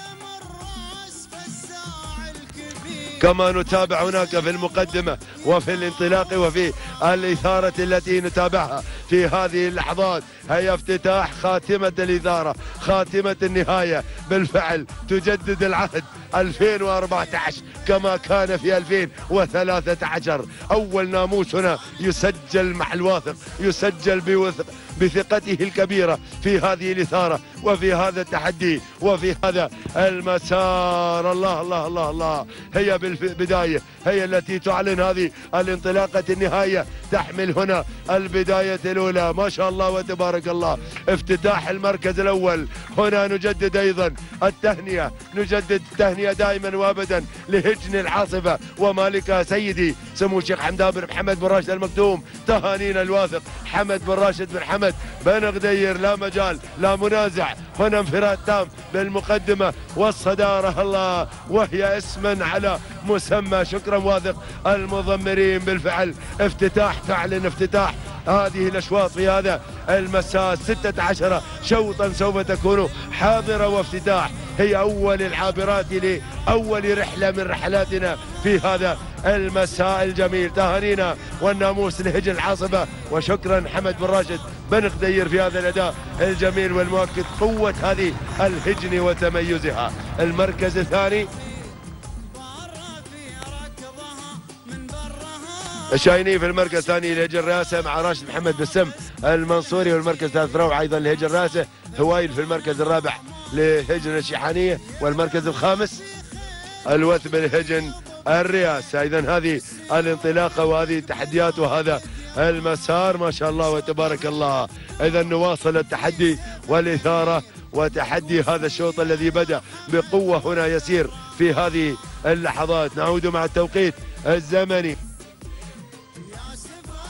كما نتابع هناك في المقدمة وفي الانطلاق وفي الإثارة التي نتابعها في هذه اللحظات. هي افتتاح خاتمة الإثارة خاتمة النهاية. بالفعل تجدد العهد 2014 كما كان في 2013 أول ناموس هنا يسجل مع الواثق يسجل بوثق. بثقته الكبيرة في هذه الإثارة وفي هذا التحدي وفي هذا المسار. الله الله الله الله. هي بالبداية هي التي تعلن هذه الانطلاقة النهاية تحمل هنا البداية الأولى. ما شاء الله وتبارك الله. افتتاح المركز الأول. هنا نجدد أيضا التهنئة. نجدد التهنئة دائما وابدا لهجن العاصفة ومالكها سيدي سمو الشيخ حمدان بن محمد بن راشد المكتوم. تهانينا الواثق حمد بن راشد بن حمد. بن غدير لا مجال لا منازع. هنا انفراد تام بالمقدمة. والصدارة الله وهي اسما على مسمى. شكرا واثق المضمرين بالفعل. افتتاح تعلن افتتاح هذه الأشواط في هذا المساء. 16 شوطا سوف تكون حاضرة وافتتاح. هي أول العابرات لأول رحلة من رحلاتنا في هذا المساء الجميل. تهانينا والناموس لهجن العاصفة وشكرا حمد بن راشد بن غدير في هذا الأداء الجميل والمؤكد قوة هذه الهجن وتميزها. المركز الثاني. الشايني في المركز الثاني لهجر راسه مع راشد محمد بسم المنصوري والمركز الثالث روعه أيضا لهجر راسه هوايل في المركز الرابع لهجن الشيحانية والمركز الخامس الوثب لهجن الرئاسه اذا هذه الانطلاقة وهذه التحديات وهذا المسار ما شاء الله وتبارك الله. اذا نواصل التحدي والإثارة وتحدي هذا الشوط الذي بدأ بقوة هنا يسير في هذه اللحظات. نعود مع التوقيت الزمني.